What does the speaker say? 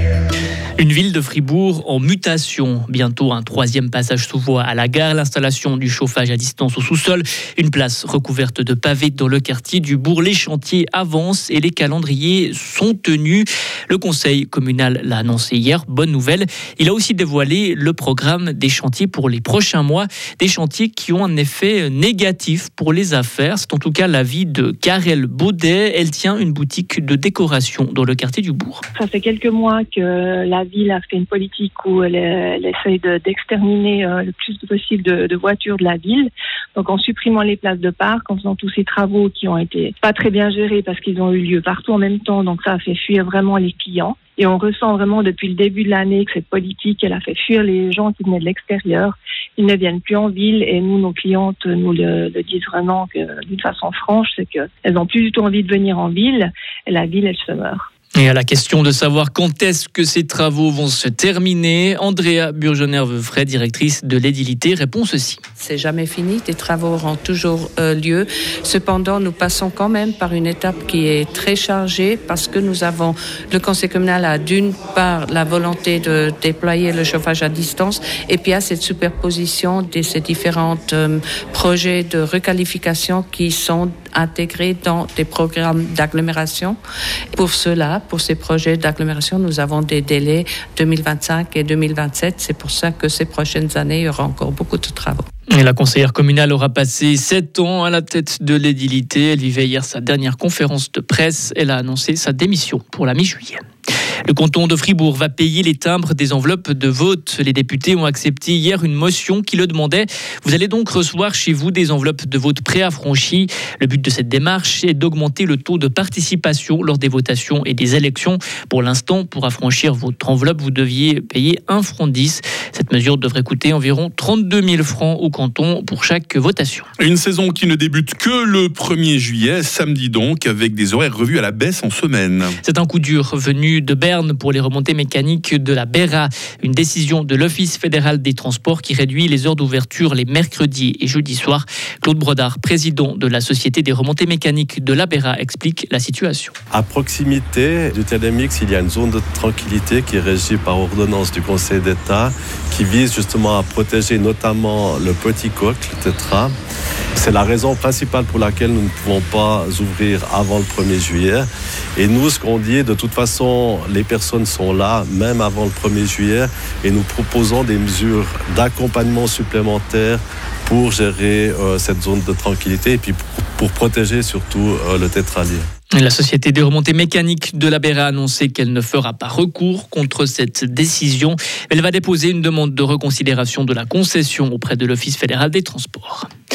Une ville de Fribourg en mutation. Bientôt un troisième passage sous voie à la gare, l'installation du chauffage à distance au sous-sol, une place recouverte de pavés dans le quartier du bourg. Les chantiers avancent et les calendriers sont tenus. Le conseil communal l'a annoncé hier. Bonne nouvelle. Il a aussi dévoilé le programme des chantiers pour les prochains mois. Des chantiers qui ont un effet négatif pour les affaires. C'est en tout cas l'avis de Karel Baudet. Elle tient une boutique de décoration dans le quartier du bourg. Ça fait quelques mois que la ville a fait une politique où elle, elle essaye d'exterminer euh, le plus possible de, de, voitures de la ville. Donc en supprimant les places de parc, en faisant tous ces travaux qui ont été pas très bien gérés parce qu'ils ont eu lieu partout en même temps. Donc ça a fait fuir vraiment les clients. Et on ressent vraiment depuis le début de l'année que cette politique, elle a fait fuir les gens qui venaient de l'extérieur. Ils ne viennent plus en ville et nous, nos clientes, nous le, le disent vraiment d'une façon franche, c'est qu'elles n'ont plus du tout envie de venir en ville et la ville, elle se meurt. Et à la question de savoir quand est-ce que ces travaux vont se terminer, Andrea Burgener-Veufray, directrice de l'édilité, répond ceci. C'est jamais fini, des travaux auront toujours euh, lieu. Cependant, nous passons quand même par une étape qui est très chargée parce que nous avons, le conseil communal a d'une part la volonté de déployer le chauffage à distance et puis à cette superposition de ces différents euh, projets de requalification qui sont intégrés dans des programmes d'agglomération. Pour cela, pour ces projets d'agglomération, nous avons des délais 2025 et 2027. C'est pour ça que ces prochaines années, il y aura encore beaucoup de travaux. La conseillère communale aura passé sept ans à la tête de l'édilité. Elle vivait hier sa dernière conférence de presse. Elle a annoncé sa démission pour la mi-juillet. Le canton de Fribourg va payer les timbres des enveloppes de vote. Les députés ont accepté hier une motion qui le demandait. Vous allez donc recevoir chez vous des enveloppes de vote préaffranchies. Le but de cette démarche est d'augmenter le taux de participation lors des votations et des élections. Pour l'instant, pour affranchir votre enveloppe, vous deviez payer un franc 10. Cette mesure devrait coûter environ 32 000 francs au canton pour chaque votation. Une saison qui ne débute que le 1er juillet, samedi donc, avec des horaires revus à la baisse en semaine. C'est un coup dur venu de Pour les remontées mécaniques de la BERA. Une décision de l'Office fédéral des transports qui réduit les heures d'ouverture les mercredis et jeudis soirs. Claude Brodard, président de la Société des remontées mécaniques de la BERA, explique la situation. À proximité du Télémix, il y a une zone de tranquillité qui est régie par ordonnance du Conseil d'État qui vise justement à protéger notamment le petit coq, le tétra. C'est la raison principale pour laquelle nous ne pouvons pas ouvrir avant le 1er juillet. Et nous, ce qu'on dit, de toute façon, les personnes sont là, même avant le 1er juillet, et nous proposons des mesures d'accompagnement supplémentaires pour gérer euh, cette zone de tranquillité et puis pour, protéger surtout euh, le tétralier. La Société des remontées mécaniques de la BERA a annoncé qu'elle ne fera pas recours contre cette décision. Elle va déposer une demande de reconsidération de la concession auprès de l'Office fédéral des transports.